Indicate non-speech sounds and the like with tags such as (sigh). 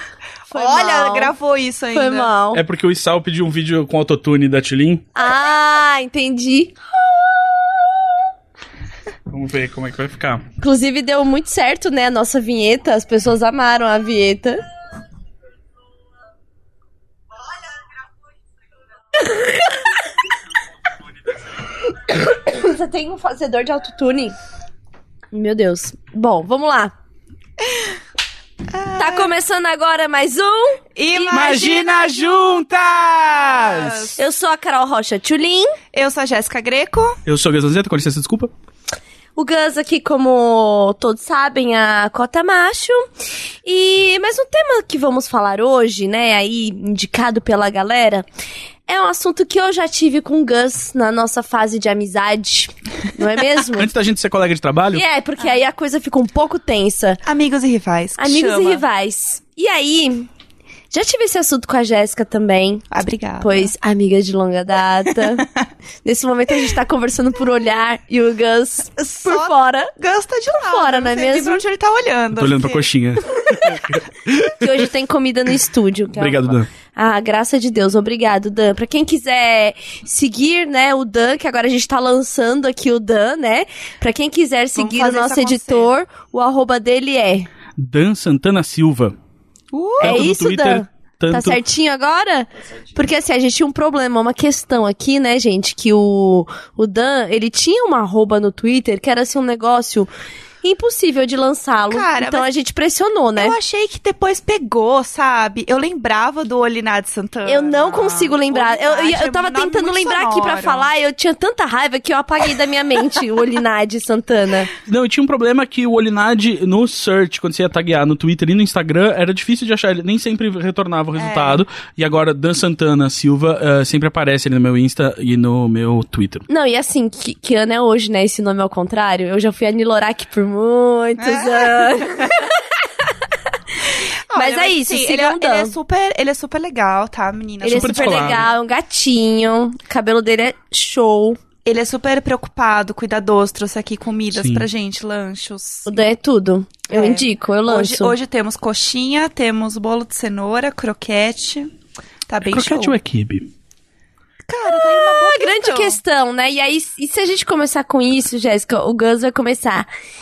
Foi Olha, mal. gravou isso ainda. Foi mal. É porque o Isal pediu um vídeo com autotune da Tilin. Ah, entendi. Vamos ver como é que vai ficar. Inclusive, deu muito certo, né? A nossa vinheta. As pessoas amaram a vinheta. Você tem um fazedor de autotune? Meu Deus. Bom, vamos lá. Tá começando agora mais um. Imagina juntas! Eu sou a Carol Rocha Tulin. Eu sou a Jéssica Greco. Eu sou o Gazanzeta, com licença, desculpa. O Gus aqui, como todos sabem, a cota macho. E mas um tema que vamos falar hoje, né, aí indicado pela galera, é um assunto que eu já tive com o Gus na nossa fase de amizade, não é (laughs) mesmo? Antes da gente ser colega de trabalho, e é, porque aí a coisa fica um pouco tensa. Amigos e rivais. que Amigos chama. e rivais. E aí, já tive esse assunto com a Jéssica também. Ah, obrigada. Pois, amiga de (laughs) longa data. Nesse momento a gente tá conversando por olhar e o Gus por Só- fora. Gasta de lado. fora, não é sei nem mesmo? pra onde ele tá olhando. tô olhando pra assim. coxinha. tá. que hoje tem comida no estúdio. que é Obrigado, uma- Dan. Ah, graça de Deus. Obrigado, Dan. Pra quem quiser seguir, né, o Dan, que agora a gente tá lançando aqui o Dan, né? Pra quem quiser seguir o fazer isso nosso acontecer. editor, o arroba dele é. Dan Santana Silva. Uh, é Tanto no isso, Twitter, Dan? Tanto... Tá certinho agora? Tá Porque assim, a gente tinha um problema, uma questão aqui, né, gente? Que o, o Dan, ele tinha uma arroba no Twitter que era assim um negócio impossível de lançá-lo. Cara, Então mas- a gente pressionou, né? Eu achei que depois pegou, sabe? Eu lembrava do Olinar de Santana. Eu não consigo lembrar. Eu, eu, Olinade eu tava Ah, é um nome tentando muito lembrar aqui pra sonoro. falar, eu tinha tanta raiva que eu apaguei da minha mente o Olinade Santana. Não, e tinha um problema que o Olinad no search, quando você ia taguear no Twitter e no Instagram, era difícil de achar, ele nem sempre É. retornava o resultado. E agora, Dan Santana Silva eh, sempre aparece ali no meu Insta e no meu Twitter. Não, e assim, que, que ano é hoje, né? Esse nome ao contrário. Eu já fui a Nilorac por muitos É. anos. Mas é isso, sim, ele, sigam é- o ele Dan. é super, ele é super legal, tá, menina? Ele é Ele, Super super descolado. legal, é um gatinho. O cabelo dele é show. é super preocupado, cuidadoso, trouxe aqui comidas Sim. pra gente, lanchos. O Dan é tudo. Eu É. indico, eu lanço. Hoje, hoje temos coxinha, temos bolo de cenoura, croquete. Tá bem Croquete show. ou é kibe? Cara, tá aí uma boa A Ah, grande questão, né? E aí, e se a gente começar com isso, Jéssica, o Gus vai começar.